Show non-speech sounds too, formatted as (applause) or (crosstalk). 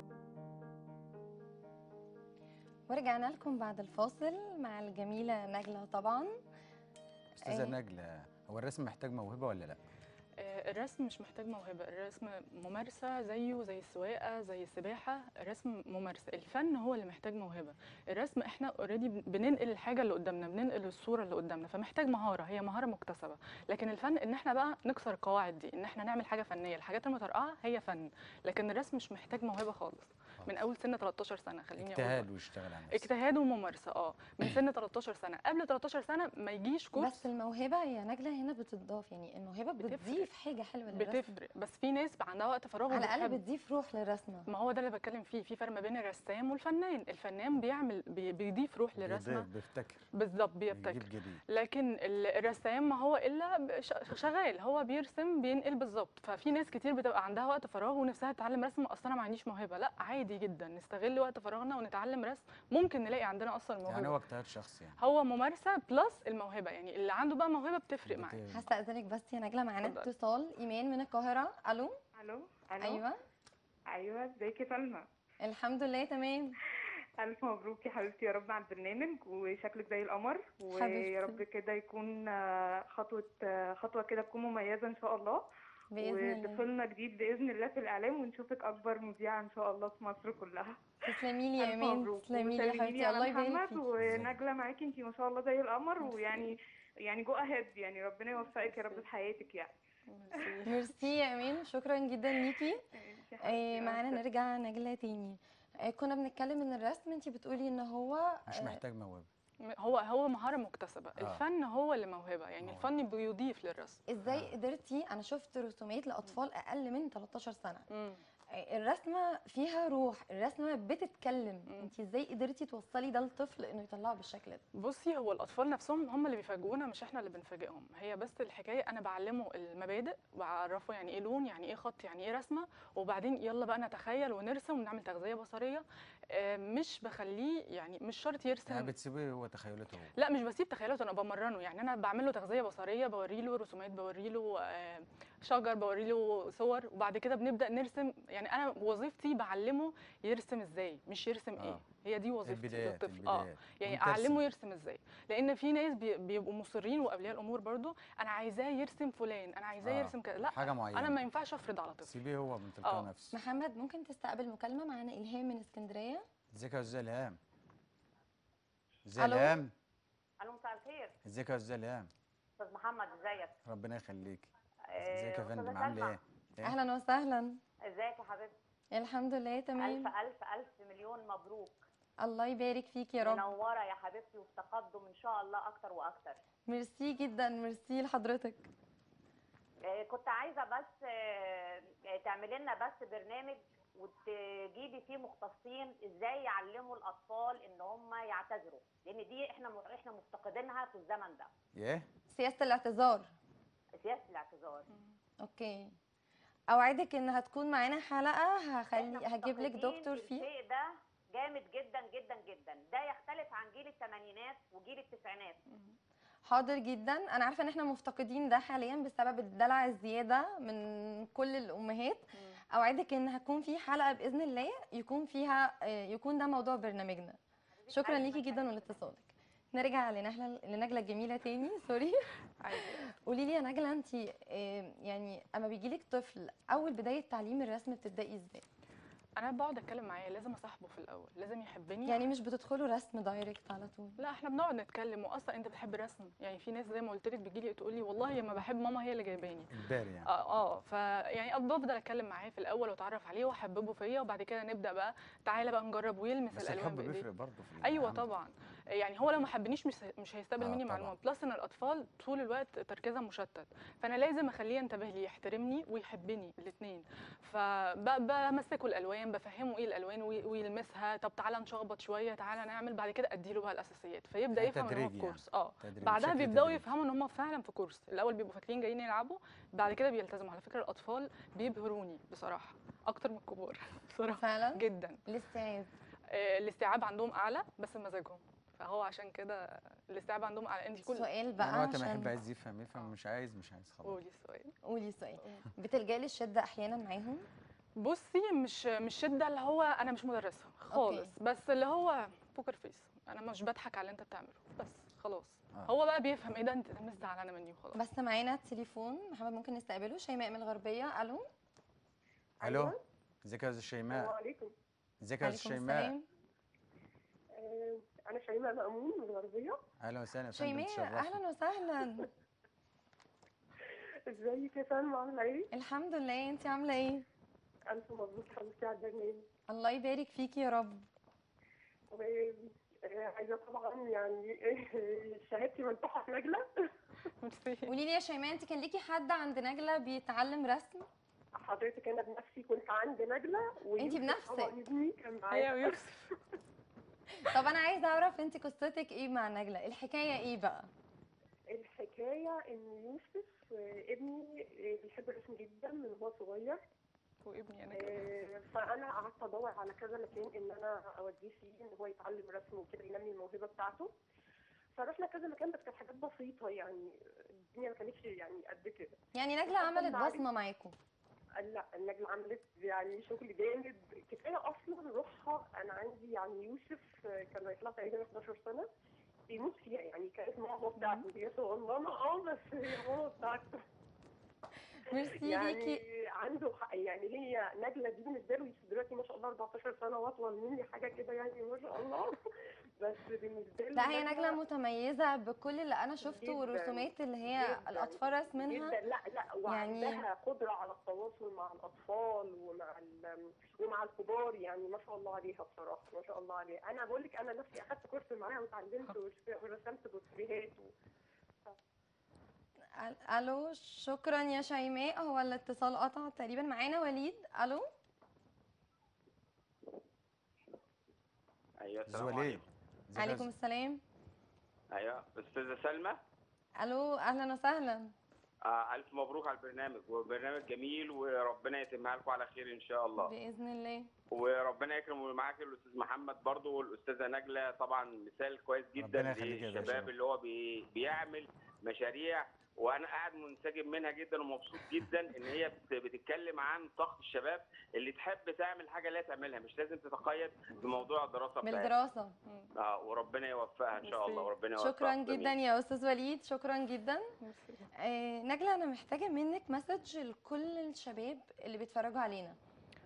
ورجعنا لكم بعد الفاصل مع الجميلة نجلة طبعا أستاذة آه. نجلة هو الرسم محتاج موهبة ولا لأ الرسم مش محتاج موهبة الرسم ممارسة زيه زي السواقة زي السباحة الرسم ممارسة الفن هو اللي محتاج موهبة. الرسم إحنا اوريدي بننقل الحاجة اللي قدامنا بننقل الصورة اللي قدامنا فمحتاج مهارة هي مهارة مكتسبة. لكن الفن إن إحنا بقى نكسر القواعد دي إن إحنا نعمل حاجة فنية الحاجات المترقعة هي فن. لكن الرسم مش محتاج موهبة خالص. من أول سن 13 سنة خليني أقول اجتهاد واشتغل على نفسك. اجتهاد وممارسة آه. من سن 13 سنة. قبل 13 سنة ما يجيش كورس. بس الموهبة يا نجلة هنا بتضاف يعني الموهبة بتفرق. بتضيف حاجة حلوة للرسم بتفرق. بس في ناس عندها وقت فراغ على الأقل. بتضيف روح للرسمة. ما هو ده اللي بتكلم فيه. في فرق ما بين الرسام والفنان. الفنان بيعمل بي- بيضيف روح للرسمة. بيفتكر. بالظبط بيبتكر لكن ال- الرسام ما هو إلا شغال. هو بيرسم بينقل بالظبط. ففي ناس كتير بتبقى عندها وقت فراغ ونفسها تتعلم رسم أصلا أنا ما عنديش موهبة. لا عادي جدا. نستغل وقت فراغنا ونتعلم رسم. ممكن نلاقي عندنا أصلا موهبة. يعني هو اجتهاد شخصي يعني. هو ممارسة بلس الموهبة. يعني اللي عنده بقى موهبة بتفرق معاه. هستأذنك بس يا نجلة معانا. اتصال ايمان من القاهرة. ألو؟ ألو ألو. أيوه. أيوه إزيك يا سلمى؟ الحمد لله تمام. ألف مبروك يا حبيبتي يا رب على البرنامج وشكلك زي القمر. ويا رب كده يكون آه، خطوة آه، خطوة كده تكون مميزة إن شاء الله. بإذن وتدخلنا جديد بإذن الله في الإعلام ونشوفك أكبر مذيعة إن شاء الله في مصر كلها. تسلمي لي يا ايمان. تسلمي لي يا حبيبتي. الله يبارك محمد فيك. ونجله معاكي أنتي ما شاء الله زي القمر. ويعني يعني جو أهيد يعني ربنا يوفقك يا رب في حياتك يعني. ميرسي. يا ايمان شكرا جدا ليكي. (laughs) آه، حبيبتي، معانا مع نرجع نجلة تاني. آه، كنا بنتكلم إن الرسم انت بتقولي إن هو مش آه، محتاج موهبة. هو هو مهارة مكتسبة. آه. الفن هو اللي موهبة. يعني موهبة. الفن بيضيف للرسم. إزاي قدرتي؟ أنا شفت رسومات لأطفال أقل من 13 سنة. مم. الرسمة فيها روح الرسمة بتتكلم. انت إزاي قدرتي توصلي ده للطفل انه يطلعه بالشكل ده؟ بصي هو الأطفال نفسهم هم اللي بيفاجئونا مش إحنا اللي بنفاجئهم. هي بس الحكاية أنا بعلمه المبادئ بعرفه يعني إيه لون يعني إيه خط يعني إيه رسمة وبعدين يلا بقى نتخيل ونرسم ونعمل تغذية بصرية. مش بخليه يعني مش شرط يعني يرسم بتسيبيه هو تخيلاته هو. لا مش بسيب تخيلاته أنا بمرنه. يعني أنا بعمل له تغذية بصرية بوري له رسومات بوري له آه، شجر بوري له صور. وبعد كده بنبدأ نرسم. يعني أنا وظيفتي بعلمه يرسم إزاي مش يرسم إيه. آه. هي دي وظيفتي البدايات للطفل آه يعني. أعلمه يرسم إزاي. لأن في ناس بي- بيبقوا مصرين واولياء الأمور برضو أنا عايزاه يرسم فلان أنا عايزاه آه، يرسم كذا. لا حاجة معينة. أنا ما ينفعش أفرض على طفل. سيبيه هو من تلقاء آه. نفسه. محمد ممكن تستقبل مكالمة معانا؟ إلهام من اسكندرية. إزيك يا أستاذ إلهام؟ إزيك ألو؟ إلهام؟ ألو مساء الخير. إزيك يا أستاذ إلهام؟ أستاذ محمد إزيك؟ ربنا يخليك. آه، إزيك يا فندم؟ عامله سلمى. إيه؟ إيه؟ أهلا وسهلا. إزيك يا حبيبتي؟ الحمد لله ألف تمام ألف ألف مليون مبروك. الله يبارك فيك يا رب. منورة يا حبيبتي وفي تقدم إن شاء الله أكتر وأكتر. ميرسي جدا ميرسي لحضرتك. آه، كنت عايزة بس آه، آه، تعملي لنا بس برنامج وتجيبي فيه مختصين إزاي يعلموا الأطفال إن هم يعتذروا. لأن دي إحنا إحنا مفتقدينها في الزمن ده. إيه سياسة الاعتذار. سياسة الاعتذار. أوكي. أوعدك إن هتكون معانا حلقة هخلي هجيب لك دكتور فيه. ده جامد جدا جدا جدا. ده يختلف عن جيل الثمانينات وجيل التسعينات. حاضر جدا. أنا عارفة إن إحنا مفتقدين ده حاليا بسبب الدلع الزيادة من كل الأمهات. أوعدك إن هتكون في حلقة بإذن الله يكون فيها آه، يكون ده موضوع برنامجنا. شكرا ليكي جدا. ولاتصالك. نرجع لنهله لنجلة الجميله تاني. (laughs) سوري قولي لي يا نجلة انت يعني أما بيجيلك طفل أول بداية تعليم الرسم بتبدأي إزاي؟ أنا بقعد أتكلم معاه لازم أصاحبه في الأول لازم يحبني. يعني مش بتدخلوا رسم دايركت على طول؟ لا إحنا بنقعد نتكلم واصلا أنت بتحب الرسم؟ يعني في ناس زي ما قلت لك بتجي لي تقول لي والله لما بحب ماما هي اللي جايباني. إجباري يعني. آه آه ف يعني بفضل أتكلم معاه في الأول وأتعرف عليه وأحببه فيا وبعد كده نبدأ بقى تعالى بقى نجرب ويلمس بس الألوان الحب بإيديه. بيفرق برضه في أيوه. طبعا. يعني هو لو ما حبنيش مش مش هيستقبل آه مني. معلومات بلس إن الأطفال طول الوقت تركيزهم مشتت. فأنا لازم أخليه ينتبه لي يحترمني ويحبني الاثنين فبمسكه الألوان بفهمه إيه الألوان وي- ويلمسها. طب تعالى نشخبط شوية تعالى نعمل بعد كده أديله بقى الأساسيات. فيبدأ يعني يفهم إن هو تدريجي في يعني. كورس. آه. بعدها بيبدأوا. يفهموا إن هم فعلا في كورس. الأول بيبقوا فاكرين جايين يلعبوا بعد كده بيلتزموا. على فكرة الأطفال بيبهروني بصراحة أكتر من الكبار. (laughs) بصراحة فعلا؟ جدا. الاستيعاب. آه، الاستيعاب عندهم أعلى بس مزاجهم. فهو عشان كده الاستيعاب عندهم أعلى. انت كل سؤال بقى يعني وقت ما عشان عايز يفهم يفهم مش عايز مش عايز خلاص. قولي السؤال. قولي سؤال بتلجأي للشدة أحيانا معاهم؟ بصي مش مش شدة اللي هو أنا مش مدرسة خالص بس اللي هو بوكر فيس أنا مش بضحك على اللي أنت بتعمله بس خلاص. آه. هو بقى بيفهم إيه ده؟ أنت ده مش زعلانه مني وخلاص. بس معانا التليفون. محمد ممكن نستقبله؟ شيماء من الغربية. ألو؟ ألو. إزيك يا أستاذ شيماء؟ عليكم. إزيك يا أستاذ شيماء؟ السلام. أنا شيماء مأمون من الغربية. أهلا وسهلا يا فندم شيماء. أهلا وسهلا. (laughs) إزيك يا سلمى عاملة إيه؟ الحمد لله. انت عاملة إيه؟ ألف مبروك حبيبتي على البرنامج الله يبارك فيكي يا رب. وعايزه طبعا يعني (laughs) شهادتي ممدوحه في نجلة. (laughs) قولي لي يا شيماء أنت كان ليكي حد عند نجلة بيتعلم رسم؟ حضرتك أنا بنفسي كنت عند نجلة ويوسف بنفسك؟ طبعا ابني كان هي معايا ويوسف (laughs) طب أنا عايزة أعرف أنت قصتك إيه مع نجلة؟ الحكاية إيه بقى؟ الحكاية إن يوسف آه، ابني آه، بيحب الرسم جدا من هو صغير. وابني أنا كده. آه، فأنا قعدت أدور على كذا مكان إن أنا أوديه فيه إن هو يتعلم رسم وكده ينمي الموهبة بتاعته. فرحنا كذا مكان بس كانت حاجات بسيطة يعني الدنيا ما كانتش يعني قد كده. يعني نجلة عملت. بصمة معاكم؟ لا النجلة عملت يعني شغل جامد. كفاية أصلا روحها أنا عندي يعني يوسف آه، كان رايح لها تقريبا 11 سنة بيموت فيها يعني كانت ماما بتاعته هي صغننة آه بس هي ماما بتاعته. ميرسي ليكي يعني عنده حق يعني هي نجلة دي بالنسبة له دلوقتي ما شاء الله 14 سنة واطول مني حاجة كده يعني ما شاء الله. (laughs) بس بالنسبة له لا هي نجلة متميزة بكل اللي أنا شفته والرسومات اللي هي جداً، الأطفال رسمينها جدا. لا لا يعني- وعندها قدرة على التواصل مع الأطفال ومع ومع الكبار يعني ما شاء الله عليها بصراحة ما شاء الله عليها. أنا بقول لك أنا نفسي أخدت كورس معاها واتعلمت وش- ورسمت بورتريهات ألو شكرا يا شيماء. هو الاتصال قطع تقريبا معانا وليد. ألو؟ أيوه السلام عليكم. عليكم السلام. أيوه أستاذة سلمى؟ ألو أهلا وسهلا. آه ألف مبروك على البرنامج. وبرنامج جميل وربنا يتمها لكم على خير إن شاء الله. بإذن الله. وربنا يكرم معاك الأستاذ محمد برضو والأستاذة نجلة طبعا مثال كويس جدا ربنا يخليك يا باشا. للشباب اللي هو بي بيعمل مشاريع وأنا قاعد منسجم منها جدا ومبسوط جدا إن هي بت- بتتكلم عن طاقة الشباب اللي تحب تعمل حاجة لا تعملها مش لازم تتقيد بموضوع الدراسة من بتاعتها الدراسة آه وربنا يوفقها إن شاء الله. وربنا يوفقها شكرا. جدا يا أستاذ وليد شكرا جدا. آه نجلة أنا محتاجة منك مسج لكل الشباب اللي بيتفرجوا علينا